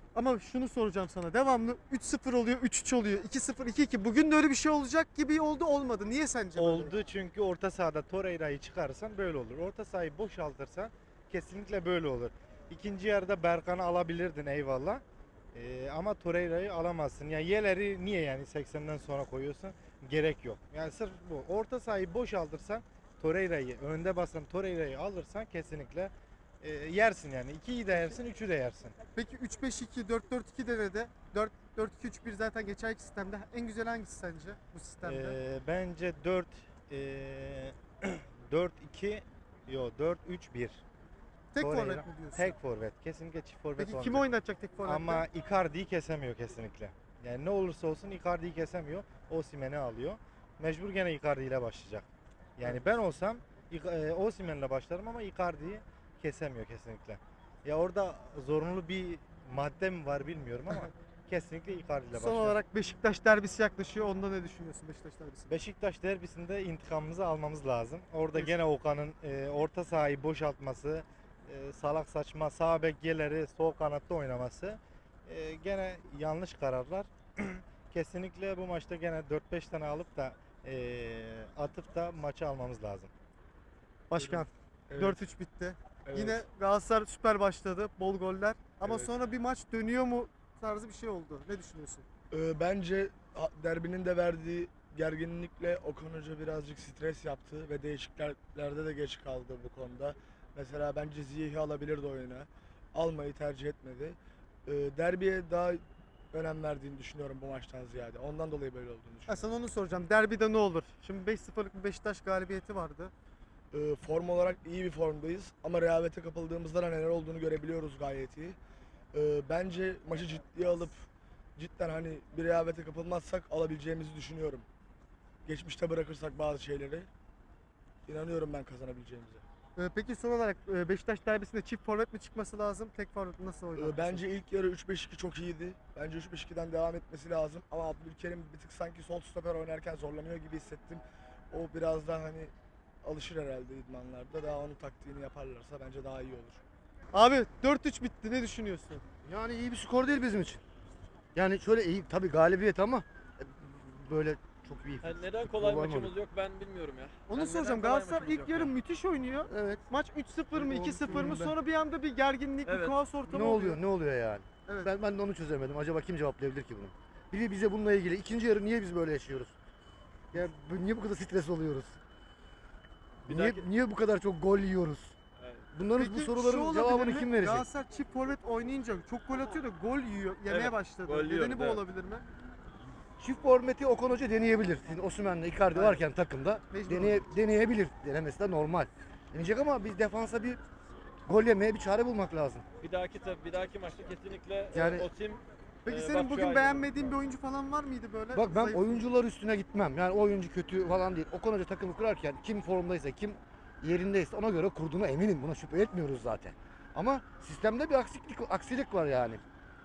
Ama şunu soracağım sana. Devamlı 3-0 oluyor, 3-3 oluyor, 2-0, 2-2. Bugün de öyle bir şey olacak gibi oldu olmadı. Niye sence? böyle? Oldu çünkü orta sahada Torreira'yı çıkarırsan böyle olur. Orta sahayı boşaltırsan kesinlikle böyle olur. İkinci yarıda Berkan'ı alabilirdin eyvallah. Ee, ama Torreira'yı alamazsın. Yani Yeler'i niye yani 80'den sonra koyuyorsun? Gerek yok. Yani sırf bu. Orta sahayı boşaltırsan Torreira'yı, önde basan Torreira'yı alırsan kesinlikle e, yersin yani. 2'yi de yersin, 3'ü de yersin. Peki 3-5-2, 4-4-2 denedi. 4-4-2-3-1 zaten geçerki sistemde. En güzel hangisi sence bu sistemde? Ee, bence 4 e, 4 2 yo 4 3 1. tek Torreira, forvet mi diyorsun? Tek forvet. Kesinlikle çift forvet Peki kim oynatacak tek forvette? Ama Icardi'yi kesemiyor kesinlikle. Yani ne olursa olsun Icardi'yi kesemiyor. Osimhen'i alıyor. Mecbur gene Icardi ile başlayacak. Yani ben olsam İka- e, Osimhen'le başlarım ama Icardi'yi kesemiyor kesinlikle. Ya orada zorunlu bir madde mi var bilmiyorum ama kesinlikle Icardi ile Son başlarım. olarak Beşiktaş derbisi yaklaşıyor. Onda ne düşünüyorsun Beşiktaş derbisi? Beşiktaş derbisinde intikamımızı almamız lazım. Orada Evet. gene Okan'ın e, orta sahayı boşaltması, e, salak saçma sağ bek geleri sol kanatta oynaması e, gene yanlış kararlar. Kesinlikle bu maçta gene 4-5 tane alıp da e, atıp da maçı almamız lazım. Başkan Evet, 4-3 bitti. evet. Yine Galatasaray süper başladı. Bol goller. Ama Evet. sonra bir maç dönüyor mu tarzı bir şey oldu. Ne düşünüyorsun? Ee, bence derbinin de verdiği gerginlikle Okan Hoca birazcık stres yaptı ve değişikliklerde de geç kaldı bu konuda. Mesela bence Ziyech'i alabilirdi oyuna. Almayı tercih etmedi. Ee, derbiye daha önem verdiğini düşünüyorum bu maçtan ziyade. Ondan dolayı böyle olduğunu Ha, düşünüyorum. sana onu soracağım. Derbide ne olur? Şimdi 5-0'lık bir Beşiktaş galibiyeti vardı. Ee, form olarak iyi bir formdayız ama rehavete kapıldığımızda da neler olduğunu görebiliyoruz gayet iyi. Ee, bence maçı ciddiye alıp cidden hani bir rehavete kapılmazsak alabileceğimizi düşünüyorum. Geçmişte bırakırsak bazı şeyleri inanıyorum ben kazanabileceğimize. Ee, peki son olarak e, Beşiktaş derbisinde çift forvet mi çıkması lazım? Tek forvet nasıl Ee, oynar? bence ilk yarı 3-5-2 çok iyiydi. Bence 3-5-2'den devam etmesi lazım ama Abdülkerim bir tık sanki sol stoper oynarken zorlanıyor gibi hissettim. O biraz daha hani alışır herhalde idmanlarda. Daha onun taktiğini yaparlarsa bence daha iyi olur. Abi 4-3 bitti. Ne düşünüyorsun? Yani iyi bir skor değil bizim için. Yani şöyle iyi tabii galibiyet ama e, böyle çok iyi. Yani neden kolay Olay maçımız yok ben bilmiyorum ya. Onu Yani soracağım. Galatasaray ilk yok yarı ya? müthiş oynuyor. Evet. Maç 3-0 mı Evet, 2-0 mı? Sonra bir anda bir gerginlik, bir Evet. kaos ortamı Ne oluyor? Ne oluyor yani? Evet. Ben ben de onu çözemedim. Acaba kim cevaplayabilir ki bunu? Biri bize bununla ilgili ikinci yarı niye biz böyle yaşıyoruz? Ya bu- niye bu kadar stres oluyoruz? Bir niye, dahaki- niye bu kadar çok gol yiyoruz? Evet. Bunların Peki bu soruların cevabını mi? kim verecek? Galatasaray çift forvet oynayınca çok gol atıyor da gol yiyor, yemeye Evet, başladı. gol Nedeni bu evet. olabilir mi? Çift formeti Okan Hoca deneyebilir. Şimdi Osimhen'le Icardi Aynen. varken takımda Mecbur deneye, deneyebilir. Denemesi de normal. Deneyecek ama biz defansa bir gol yemeye bir çare bulmak lazım. Bir dahaki tabii bir dahaki maçta kesinlikle Yani- yani, Osim Peki Ee, senin bugün beğenmediğin bir oyuncu falan var mıydı böyle? Bak ben Zayıf- oyuncular üstüne gitmem. Yani oyuncu kötü falan değil. Okan Hoca takımı kurarken kim formdaysa, kim yerindeyse ona göre kurduğuna eminim. Buna şüphe etmiyoruz zaten. Ama sistemde bir aksilik, aksilik var yani.